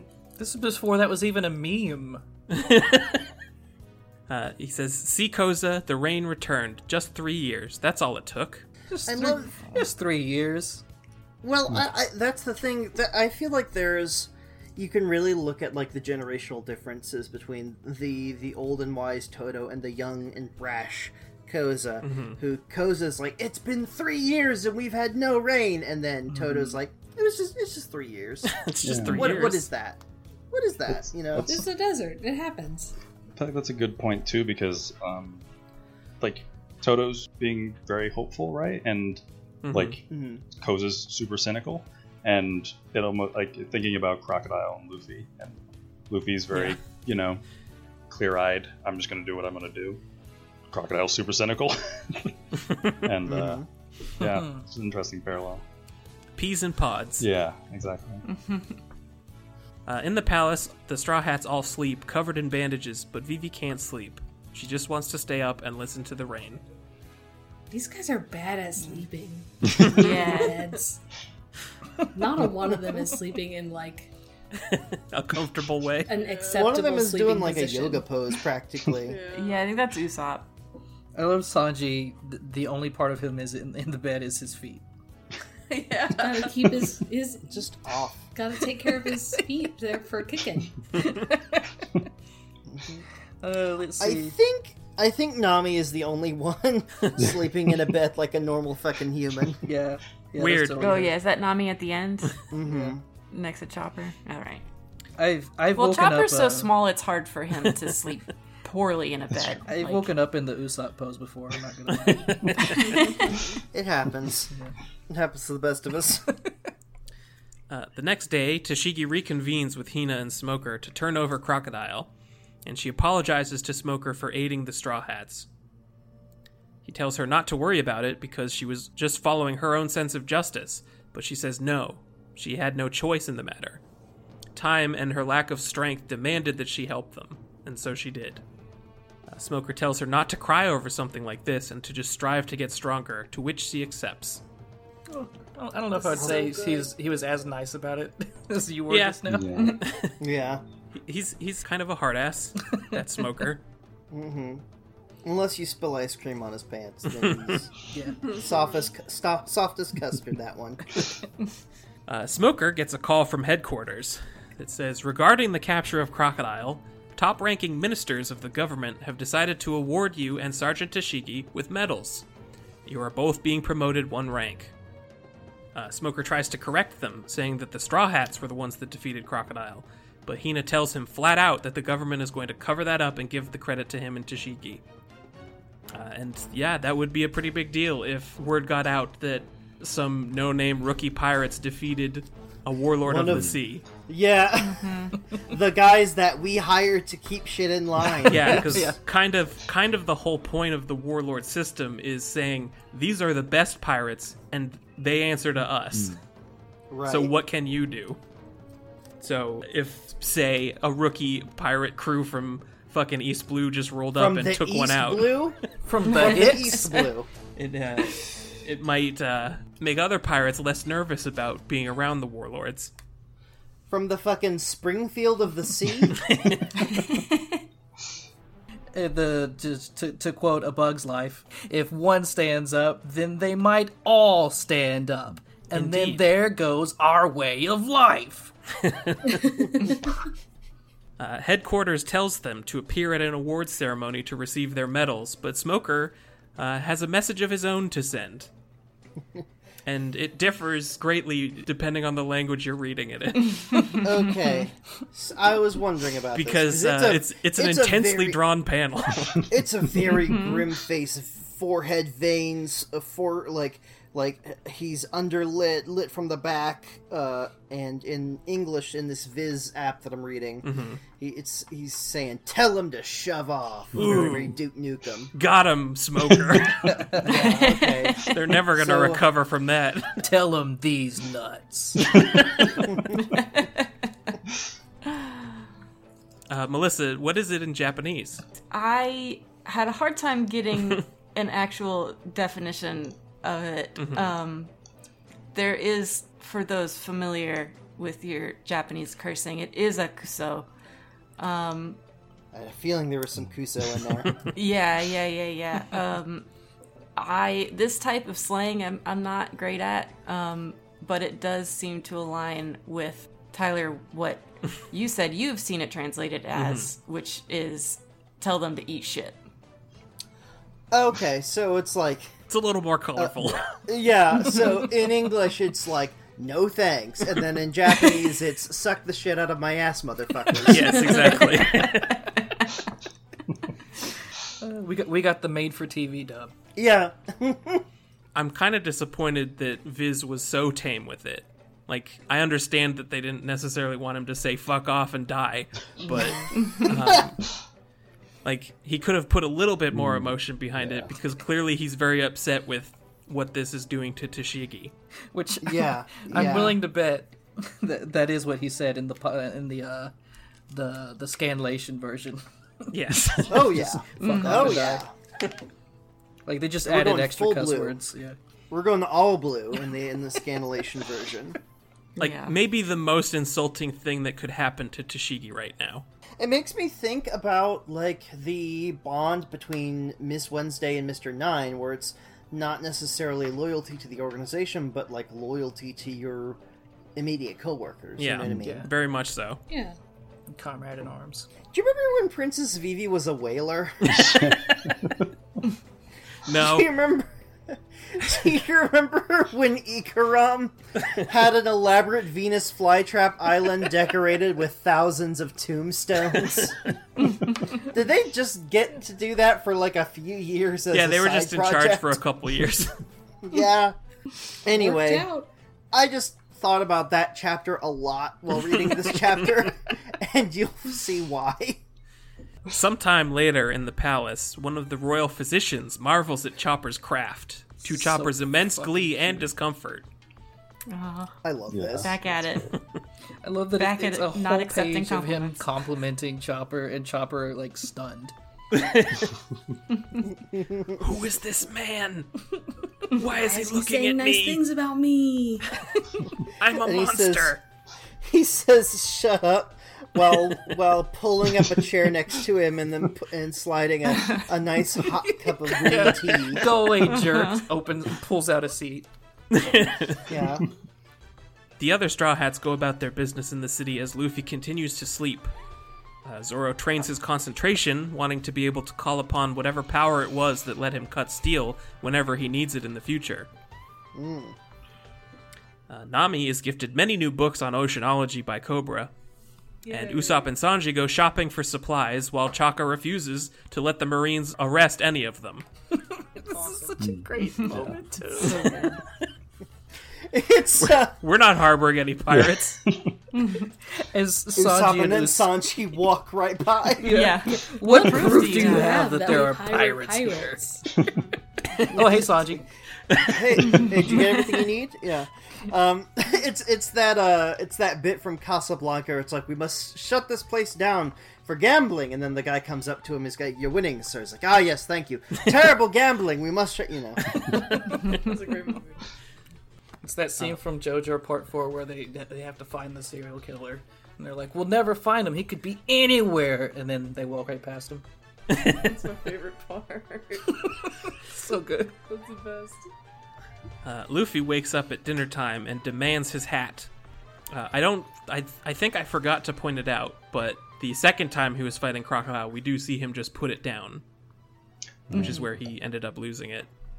This is before that was even a meme. Uh, he says, "See, Koza, the rain returned. Just three years. That's all it took." Just I three, love. just three years. Well, I, I, that's the thing that I feel like there's. You can really look at like the generational differences between the the old and wise Toto and the young and brash Koza, who Koza's like, it's been three years and we've had no rain, and then Toto's like, it was just Mm-hmm. it's just three years. It's just Yeah. three what years. what is that? What is that? That's- you know, that's- It's a desert. It happens. I feel like that's a good point too because um, like Toto's being very hopeful, right? And Mhm. like Mhm. Koza's super cynical, and it almost like thinking about Crocodile and Luffy, and Luffy's very Yeah. you know clear eyed. I'm just gonna do what I'm gonna do. Crocodile's super cynical, and uh, Mm-hmm. yeah, Mm-hmm. it's an interesting parallel. Peas and pods. Yeah, exactly. Uh, in the palace, the Straw Hats all sleep, covered in bandages, but Vivi can't sleep. She just wants to stay up and listen to the rain. These guys are bad at sleeping. Yeah. Beds. Not a one of them is sleeping in like A comfortable way. an acceptable one of them is sleeping doing like position. a yoga pose practically. yeah, I think that's Usopp. I love Sanji. Th- The only part of him is in, in the bed is his feet. Yeah. Gotta keep his his just off. gotta take care of his feet there for kicking. Uh, let's I see. think I think Nami is the only one sleeping in a bed like a normal fucking human. yeah. yeah, Weird. that's totally Oh weird. yeah, is that Nami at the end hmm next to Chopper? All right. I've I've Well, woken Chopper's up, so uh, small it's hard for him to sleep poorly in a bed. I've Like, woken up in the Usopp pose before. I'm not gonna. Lie. It happens. It happens to the best of us. Uh, the next day, Toshiki reconvenes with Hina and Smoker to turn over Crocodile, and she apologizes to Smoker for aiding the Straw Hats. He tells her not to worry about it because she was just following her own sense of justice, but she says no. She had no choice in the matter. Time and her lack of strength demanded that she help them, and so she did. Uh, Smoker tells her not to cry over something like this and to just strive to get stronger, to which she accepts. I don't- I don't know if I'd say he's he was as nice about it as you were Yeah. just now. Mm-hmm. Yeah. yeah. He's he's kind of a hard ass, that Smoker. Unless you spill ice cream on his pants, then he's softest, cu- soft, softest custard. That one. Uh, Smoker gets a call from headquarters that says regarding the capture of Crocodile, top ranking ministers of the government have decided to award you and Sergeant Toshiki with medals. You are both being promoted one rank. Uh, Smoker tries to correct them, saying that the Straw Hats were the ones that defeated Crocodile, but Hina tells him flat out that the government is going to cover that up and give the credit to him and Toshiki. Uh, and yeah, that would be a pretty big deal if word got out that some no name rookie pirates defeated a warlord of, One the of- sea. Yeah. the guys that we hired to keep shit in line. Yeah, because kind of kind of the whole point of the warlord system is saying these are the best pirates and they answer to Hmm. us. Right. So what can you do? So if say a rookie pirate crew from fucking East Blue just rolled From up and the took East one out, Blue. From the From the hit, East Blue. it uh, it might uh, make other pirates less nervous about being around the warlords. from the fucking Springfield of the sea. Uh, the to, to, to quote a bug's life if one stands up then they might all stand up and then Indeed. there goes our way of life Uh, headquarters tells them to appear at an awards ceremony to receive their medals, but Smoker uh, has a message of his own to send. and it differs greatly depending on the language you're reading it in, okay, S I I was wondering about this, because uh, a- it's, it's an a intensely very- drawn panel. It's a very grim face, forehead veins, uh, for like like he's underlit, lit from the back, uh, and in English in this Viz app that I'm reading, Mm-hmm. he, it's he's saying, "Tell him to shove off." Very Duke Nukem. Got him, Smoker. Okay. They're never going to So- recover from that. tell them these nuts Uh, Melissa, what is it in Japanese? I had a hard time getting an actual definition of it. Mm-hmm. Um, there is, for those familiar with your Japanese cursing, it is a kuso. I had a feeling there was some Kuso in there. Yeah, yeah, yeah, yeah. um, I this type of slang I'm, I'm not great at, um, but it does seem to align with Tyler what you said you've seen it translated as, which is tell them to eat shit. okay, so it's like, It's a little more colorful. Uh, yeah, so in English it's like, no thanks, and then in Japanese it's suck the shit out of my ass, motherfuckers. yes, exactly. Uh, we got we got the made for tv dub Yeah. I'm kind of disappointed that Viz was so tame with it. Like, I understand that they didn't necessarily want him to say fuck off and die, but. Um, like, he could have put a little bit Mm. more emotion behind it because clearly he's very upset with what this is doing to Toshigi. which Yeah, i'm yeah. willing to bet that that is what he said in the pu- in the uh the the scanlation version Yes. Oh yeah. Oh yeah. like they just going added extra full cuss blue. words yeah We're going all blue in the in the scanlation version. like, Yeah. maybe the most insulting thing that could happen to Toshigi right now. It makes me think about like the bond between Miss Wednesday and Mr. Nine where it's not necessarily loyalty to the organization but like loyalty to your immediate coworkers, you Yeah. know what I mean? Yeah. Very much so. Yeah. comrade in arms Do you remember when Princess Vivi was a whaler? No. Do you remember? Do you remember when Ikaram had an elaborate Venus flytrap island decorated with thousands of tombstones? Did they just get to do that for like a few years? As Yeah, a they were side just in project? charge for a couple years. yeah. Worked Anyway, out. I just thought about that chapter a lot while reading this chapter, and you'll see why. Sometime later in the palace, one of the royal physicians marvels at Chopper's craft, to Chopper's immense glee and discomfort. I love this. Back at it. I love that Back it's at a it, whole not accepting page of him compliments. complimenting Chopper and Chopper like stunned. Who is this man? Why is he He's looking at saying nice me? things about me. I'm a And he says- monster. he says shut up while while pulling up a chair next to him and then pu- and sliding a, a nice hot cup of green tea Go away, jerk! Opens, pulls out a seat. yeah The other Straw Hats go about their business in the city as Luffy continues to sleep. Uh, Zoro trains his concentration, wanting to be able to call upon whatever power it was that let him cut steel whenever he needs it in the future. Uh, Nami is gifted many new books on oceanology by Cobra. And Usopp and Sanji go shopping for supplies while Chaka refuses to let the Marines arrest any of them. it's uh, We're not harboring any pirates. As Usopp Sanji and and then Us- Sanji walk right by Yeah. what proof do you have that, there are pirates, here? here? Oh, hey, Sanji! hey, hey did you get everything you need yeah um it's it's that uh it's that bit from Casablanca where it's like we must shut this place down for gambling and then the guy comes up to him he's like you're winning sir he's like ah yes thank you terrible gambling we must shut you know That's a great movie. It's that scene from JoJo Part Four where they they have to find the serial killer, and they're like, "We'll never find him. He could be anywhere." And then they walk right past him. That's my favorite part. So good. That's the best. Uh, Luffy wakes up at dinner time and demands his hat. Uh, I don't. I I think I forgot to point it out, but the second time he was fighting Crocodile, we do see him just put it down, which is where he ended up losing it.